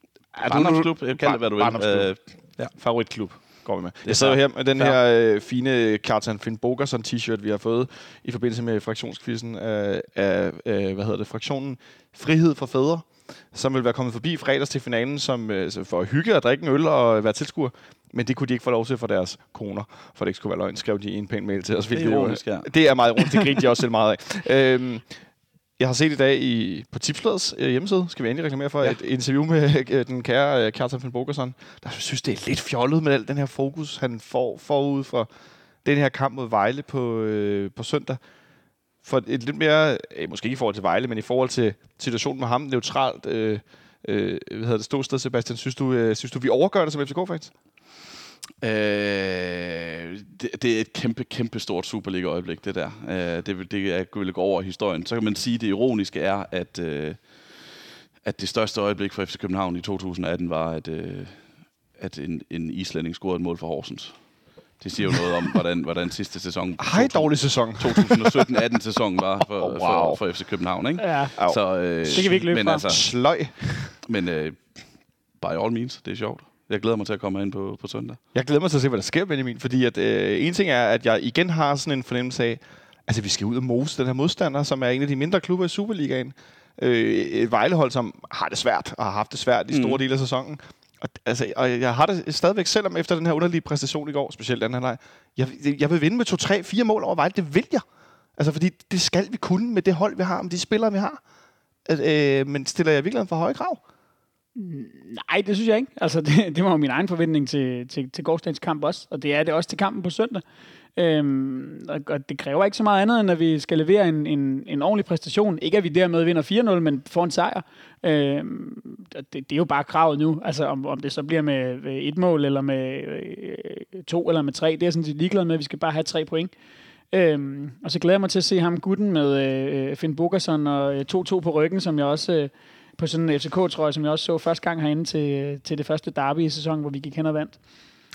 Barndomsklub, jeg kan det, hvad du vil. Øh, Ja. Favoritklub går vi med. Jeg sidder her med den her øh, fine Kjartan Finn Bogerson t-shirt, vi har fået i forbindelse med fraktionskvisten af, af øh, hvad hedder det, fraktionen Frihed for Fædre, som vil være kommet forbi fredags til finalen som, øh, for at hygge og drikke en øl og være tilskuer. Men det kunne de ikke få lov til for deres koner, for det ikke skulle være løgn, skrev de i en pæn mail til os. Det er ironisk, ja. Det er meget ironisk, det grinte de også selv meget af. Øhm, jeg har set i dag i, på Tipsbladets øh, hjemmeside, skal vi endelig reklamere for, ja. et interview med øh, den kære øh, Kjartan Finn Bogerson, der synes, det er lidt fjollet med al den her fokus, han får forud for den her kamp mod Vejle på, øh, på søndag. For et lidt mere, øh, måske ikke i forhold til Vejle, men i forhold til situationen med ham, neutralt, øh, øh, hvad hedder det, ståsted, Sebastian, synes du, øh, synes du, vi overgør det som FCK-fans? Øh, det, det er et kæmpe, kæmpe stort Superliga-øjeblik, det der. Øh, det, det er, vil gå over i historien. Så kan man sige, at det ironiske er, at, øh, at det største øjeblik for FC København i 2018 var, at, øh, at en, en islænding scorede et mål for Horsens. Det siger jo noget om, hvordan, hvordan sidste sæson... Hej, dårlig sæson. 2017-18 sæsonen var for, Oh, wow. for, for FC København, ikke? Ja. Så, øh, Det kan vi ikke løbe men fra. Altså, Sløj. men øh, by all means, det er sjovt. Jeg glæder mig til at komme ind på, på søndag. Jeg glæder mig til at se, hvad der sker, Benjamin. Fordi at, øh, en ting er, at jeg igen har sådan en fornemmelse af, altså vi skal ud og mose den her modstander, som er en af de mindre klubber i Superligaen. Øh, et Vejlehold, som har det svært, og har haft det svært i store Mm. dele af sæsonen. Og, altså, og jeg har det stadigvæk, selvom efter den her underlige præstation i går, specielt den her leg, jeg, jeg vil vinde med to, tre, fire mål over Vejle. Det vil jeg. Altså, fordi det skal vi kunne med det hold, vi har, med de spillere, vi har. At, øh, men stiller jeg virkelig for høje krav? Nej, det synes jeg ikke. Altså, det, det var jo min egen forventning til, til, til gårdsdagens kamp også, og det er det også til kampen på søndag. Øhm, og- og det kræver ikke så meget andet, end at vi skal levere en, en, en ordentlig præstation. Ikke at vi dermed vinder 4-0, men får en sejr. Øhm, det, det er jo bare kravet nu. Altså, om, om det så bliver med et mål, eller med øh, to, eller med tre, det er jeg sådan set ligeglad med. Vi skal bare have tre point. Øhm, og så glæder jeg mig til at se ham gutten med øh, Finn Bogerson og øh, 2-2 på ryggen, som jeg også... Øh, på sådan en FCK-trøje, som jeg også så første gang herinde til, til det første derby i sæsonen, hvor vi gik hen og vandt.